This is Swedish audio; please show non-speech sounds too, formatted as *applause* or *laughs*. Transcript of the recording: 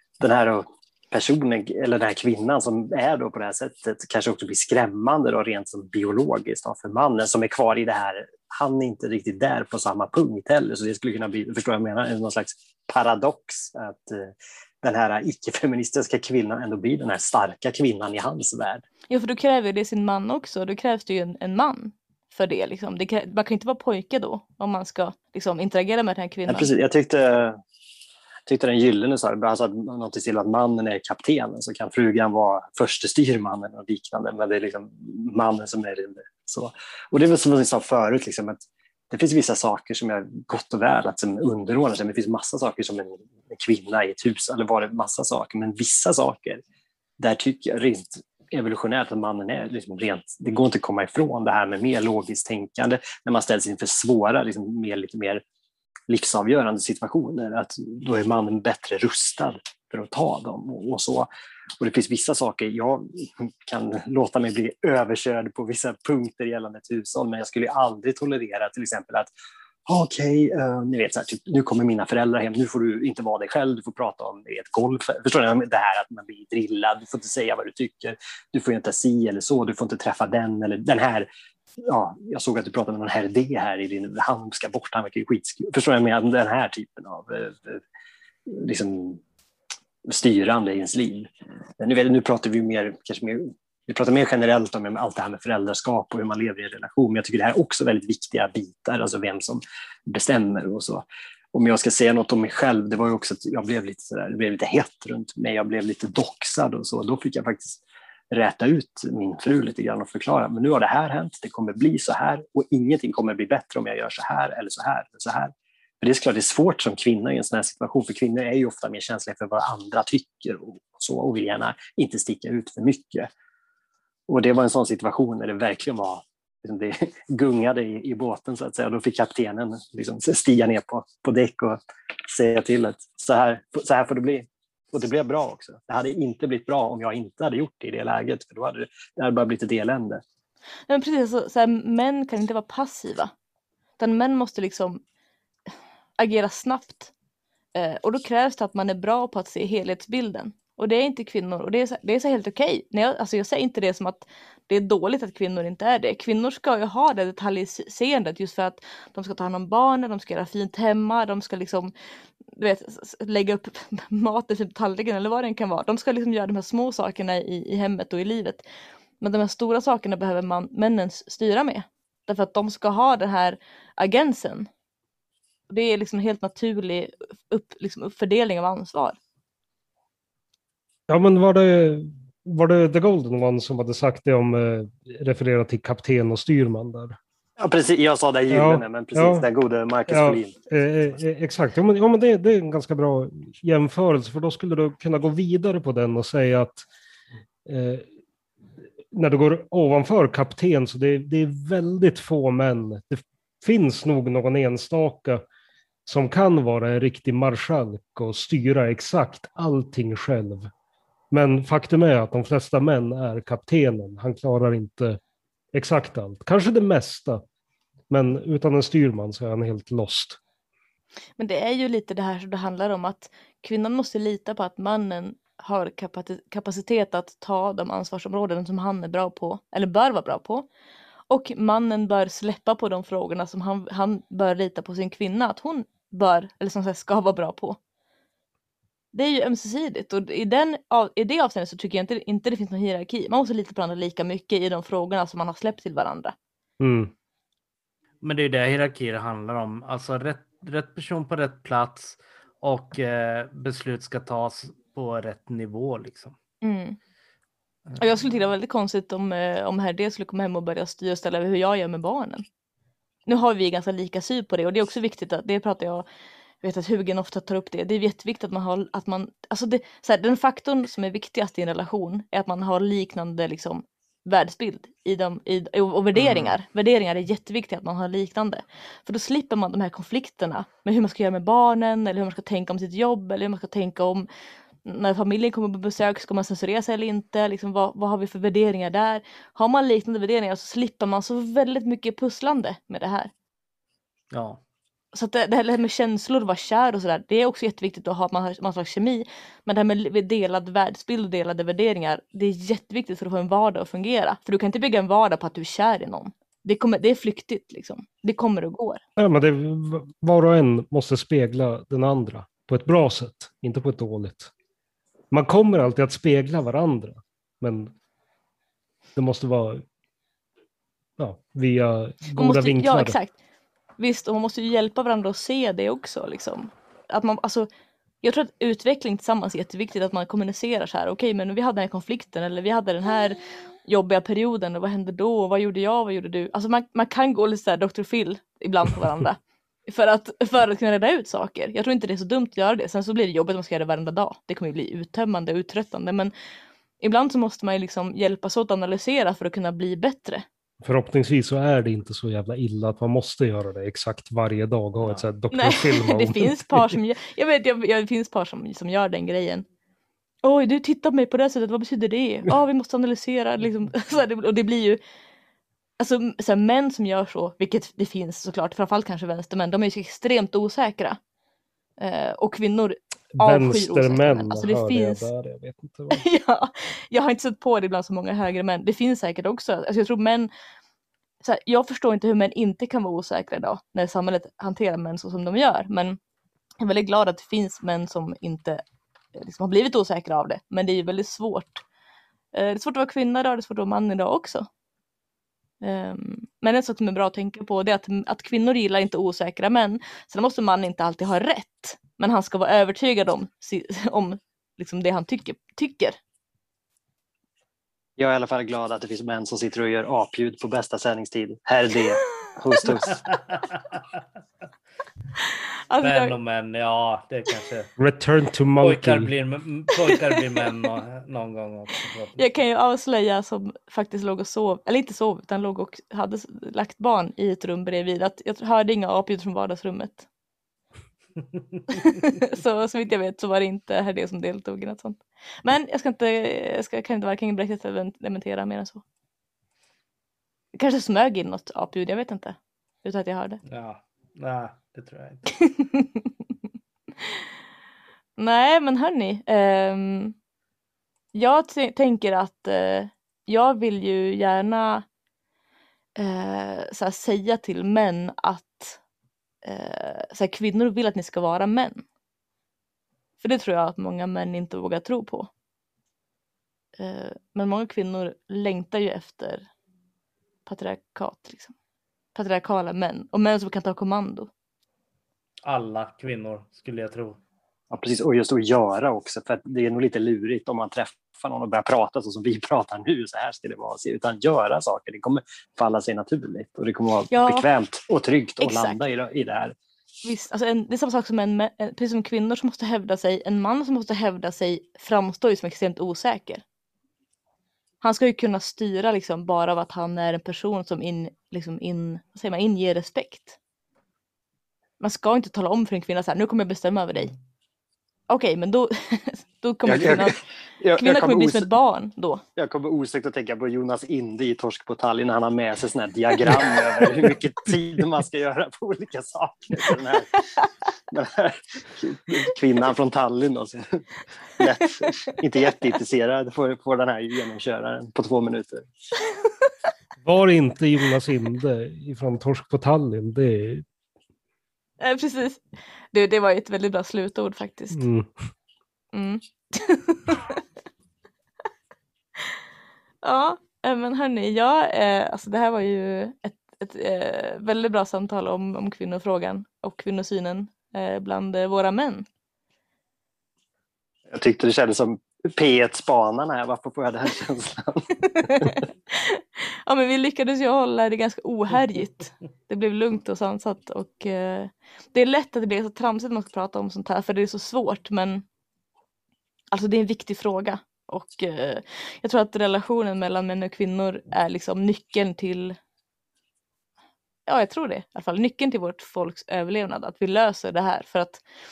den här personen, eller den här kvinnan som är då på det här sättet kanske också blir skrämmande då, rent som biologiskt då, för mannen som är kvar i det här han är inte riktigt där på samma punkt heller. Så det skulle kunna bli, förstår jag menar, någon slags paradox att eh, den här icke-feministiska kvinnan ändå blir den här starka kvinnan i hans värld. Ja, för då kräver det sin man också. Då krävs det ju en, en man för det. Liksom. det man kan inte vara pojke då om man ska liksom, interagera med den här Ja, kvinnan. precis. Jag tyckte, tyckte den gyllene sa det, han sa något i stil att mannen är kaptenen, så kan frugan vara förste styrmannen och liknande, men det är liksom mannen som är det. Så. Och det är väl som jag sa förut, liksom, att det finns vissa saker som är gott och väl att som underordnar sig, men det finns massa saker som en, en kvinna i ett hus, eller var det massa saker, men vissa saker, där tycker jag rent evolutionärt att mannen är liksom rent, det går inte att komma ifrån det här med mer logiskt tänkande när man ställs inför svåra, liksom mer, lite mer livsavgörande situationer, att då är mannen bättre rustad för att ta dem och, och så. Och det finns vissa saker, jag kan låta mig bli överkörd på vissa punkter gällande ett hushåll, men jag skulle aldrig tolerera till exempel att ah, Okej, eh, ni vet, så här, typ, nu kommer mina föräldrar hem, nu får du inte vara dig själv, du får prata om ett golf. Förstår ni? Det här att man blir drillad, du får inte säga vad du tycker, du får inte si eller så, du får inte träffa den eller den här. Ja, jag såg att du pratade med någon herr D här i din, han ska bort, han verkar ju skitskum. Förstår jag Med den här typen av eh, eh, liksom, styrande i ens liv. Men Nu, nu pratar vi mer, kanske mer, vi pratar mer generellt om allt det här med föräldraskap och hur man lever i en relation, men jag tycker det här är också väldigt viktiga bitar, alltså vem som bestämmer och så. Om jag ska säga något om mig själv, det var ju också att jag blev lite sådär, det blev lite hett runt mig, jag blev lite doxad och så, då fick jag faktiskt räta ut min fru lite grann och förklara, men nu har det här hänt, det kommer bli så här och ingenting kommer bli bättre om jag gör så här eller så här eller så här. För det är klart det är svårt som kvinna i en sån här situation, för kvinnor är ju ofta mer känsliga för vad andra tycker och så och vill gärna inte sticka ut för mycket. Och det var en sån situation när det verkligen var, liksom, det *laughs* gungade i, i båten så att säga. Då fick kaptenen liksom stiga ner på, på däck och säga till att så här, så här får det bli. Och det blev bra också. Det hade inte blivit bra om jag inte hade gjort det i det läget, för då hade det, det hade bara blivit ett elände. Nej, men precis, så, så här, män kan inte vara passiva. Utan män måste liksom agera snabbt. Eh, och då krävs det att man är bra på att se helhetsbilden. Och det är inte kvinnor och det är så, det är så helt okej. Okay. Jag, alltså jag säger inte det som att det är dåligt att kvinnor inte är det. Kvinnor ska ju ha det detaljseendet just för att de ska ta hand om barnen, de ska göra fint hemma, de ska liksom du vet, lägga upp *laughs* maten på typ tallriken eller vad det än kan vara. De ska liksom göra de här små sakerna i, i hemmet och i livet. Men de här stora sakerna behöver man, männen styra med. Därför att de ska ha den här agensen. Det är liksom en helt naturlig upp, liksom uppfördelning av ansvar. Ja, men var det, var det The Golden One som hade sagt det om, eh, refererat till kapten och styrman där? Ja, precis. Jag sa det gyllene, Ja, men precis ja. den gode Marcus Ja, Collin. eh, eh, exakt, ja, men, ja, men det, det är en ganska bra jämförelse, för då skulle du kunna gå vidare på den och säga att eh, när du går ovanför kapten så det, det är väldigt få män. Det finns nog någon enstaka som kan vara en riktig marskalk och styra exakt allting själv. Men faktum är att de flesta män är kaptenen. Han klarar inte exakt allt, kanske det mesta. Men utan en styrman så är han helt lost. Men det är ju lite det här som det handlar om att kvinnan måste lita på att mannen har kapacitet att ta de ansvarsområden som han är bra på, eller bör vara bra på. Och mannen bör släppa på de frågorna som han, han bör lita på sin kvinna att hon bör, eller som sagt ska vara bra på. Det är ju ömsesidigt och i, den, i det avseendet så tycker jag inte, inte det finns någon hierarki. Man måste lita på varandra lika mycket i de frågorna som man har släppt till varandra. Mm. Men det är det hierarkier handlar om. Alltså rätt, rätt person på rätt plats och eh, beslut ska tas på rätt nivå liksom. Mm. Och jag skulle tycka det var väldigt konstigt om, eh, om herr D skulle komma hem och börja styra och ställa över hur jag gör med barnen. Nu har vi ganska lika syn på det och det är också viktigt att, det pratar jag, jag vet att Hugen ofta tar upp det, det är jätteviktigt att man har, att man, alltså det, så här, den faktorn som är viktigast i en relation är att man har liknande liksom världsbild i dem, i, och, värderingar. Värderingar är jätteviktigt att man har liknande. För då slipper man de här konflikterna med hur man ska göra med barnen eller hur man ska tänka om sitt jobb eller hur man ska tänka om när familjen kommer på besök, ska man censurera sig eller inte? Liksom, vad, vad har vi för värderingar där? Har man liknande värderingar så slipper man så väldigt mycket pusslande med det här. Ja. Så att det, det här med känslor, vara kär och sådär, det är också jätteviktigt att ha man har någon slags kemi. Men det här med delad världsbild och delade värderingar, det är jätteviktigt för att få en vardag att fungera. För du kan inte bygga en vardag på att du är kär i någon. Det, kommer, det är flyktigt liksom. Det kommer och går. Ja, men det, var och en måste spegla den andra på ett bra sätt, inte på ett dåligt. Man kommer alltid att spegla varandra, men det måste vara ja, via Man goda måste, vinklar. ja, exakt. Visst, och man måste ju hjälpa varandra att se det också. Liksom. Att man, alltså, jag tror att utveckling tillsammans är jätteviktigt, att man kommunicerar så här. Okej, men vi hade den här konflikten eller vi hade den här jobbiga perioden och vad hände då? Vad gjorde jag? Vad gjorde du? Alltså man, man kan gå lite så här Dr. Phil ibland på varandra. *laughs* för, att, för att kunna reda ut saker. Jag tror inte det är så dumt att göra det. Sen så blir det jobbigt om man ska göra det varenda dag. Det kommer ju bli uttömmande och uttröttande. Men ibland så måste man ju liksom hjälpas åt att analysera för att kunna bli bättre. Förhoppningsvis så är det inte så jävla illa att man måste göra det exakt varje dag och ha ett så här. Nej, *laughs* det finns par som gör, jag vet, jag, jag, det finns par som, som gör den grejen. Oj, du tittar på mig på det här sättet, vad betyder det? *laughs* Ja, vi måste analysera liksom. *laughs* Och det blir ju, alltså så här, män som gör så, vilket det finns såklart, framförallt kanske vänstermän, de är ju extremt osäkra. Eh, och kvinnor. Vänstermän Alltså det hörde finns, jag där, jag vet inte vad. *laughs* ja, jag har inte sett på det ibland så många högre män. Det finns säkert också. Alltså jag tror män, så här, jag förstår inte hur män inte kan vara osäkra idag när samhället hanterar män så som de gör. Men jag är väldigt glad att det finns män som inte eh, liksom, har blivit osäkra av det. Men det är ju väldigt svårt. Eh, Det är svårt att vara kvinna idag, det är svårt att vara man idag också. Ehm, Men en sak som är bra att tänka på det är att, att kvinnor gillar inte osäkra män. Sen måste man inte alltid ha rätt. Men han ska vara övertygad om, *laughs* om liksom det han tycker. tycker. Jag är i alla fall glad att det finns män som sitter och gör apljud på bästa sändningstid. Herr D. Hust hust. Alltså, Män jag, och män, ja det kanske. Return to Pojkar monkey. blir, m- pojkar blir män nå- någon gång också. jag kan ju avslöja som faktiskt låg och sov, eller inte sov, utan låg och hade lagt barn i ett rum bredvid. Att jag hörde inga apljud från vardagsrummet. *laughs* så så vitt jag vet så var det inte herr D som deltog i något sånt. Men jag ska inte, jag ska, kan inte varken berätta eller dementera mer än så. Det kanske smög in något apljud, jag vet inte. Utan att jag hörde. Ja, nej, det tror jag inte. *laughs* Nej, men hörni. ehm, jag tänker att eh, jag vill ju gärna här, säga till män att eh, så här, kvinnor vill att ni ska vara män. För det tror jag att många män inte vågar tro på. Eh, men många kvinnor längtar ju efter patriarkat. Liksom. Patriarkala män och män som kan ta kommando. Alla kvinnor skulle jag tro. Ja, precis. Och just att göra också, för att det är nog lite lurigt om man träffar någon och börjar prata så som vi *laughs* pratar nu, så här ska det vara, utan göra saker. Det kommer falla sig naturligt och det kommer vara Ja. bekvämt och tryggt att Exakt. landa i det, i det här. Visst, alltså en, det är samma sak som en, eh, precis som kvinnor som måste hävda sig, en man som måste hävda sig framstår ju som extremt osäker. Han ska ju kunna styra liksom bara av att han är en person som in, liksom in, vad säger man, inger respekt. Man ska inte tala om för en kvinna så här, nu kommer jag bestämma över dig. Okej, men då, *laughs* då kommer Jag- kvinnan, Jag, kvinnan jag, kommer kommer bli som ett barn då. jag kommer osökt att tänka på Jonas Inde i Torsk på Tallinn när han har med sig såna här diagram *laughs* över hur mycket tid man ska göra på olika saker. Den här, den här kvinnan från Tallinn då, så lätt, inte jätteintresserad, får, får den här genomköraren på två minuter. Var inte Jonas Inde från Torsk på Tallinn? Det är... Precis. Det, det var ett väldigt bra slutord faktiskt. Mm. Mm. *laughs* ja, eh, men hörni, ja, eh, alltså det här var ju ett, ett eh, väldigt bra samtal om, om kvinnofrågan och kvinnosynen eh, bland eh, våra män. Jag tyckte det kändes som P1-spanarna här, varför får jag den känslan? *laughs* ja, men vi lyckades ju hålla det ganska ohärjigt. Det blev lugnt och sansat och eh, det är lätt att det blir så tramsigt när man ska prata om sånt här för det är så svårt men alltså det är en viktig fråga och eh, jag tror att relationen mellan män och kvinnor är liksom nyckeln till Ja, jag tror det i alla fall. Nyckeln till vårt folks överlevnad, att vi löser det här. För att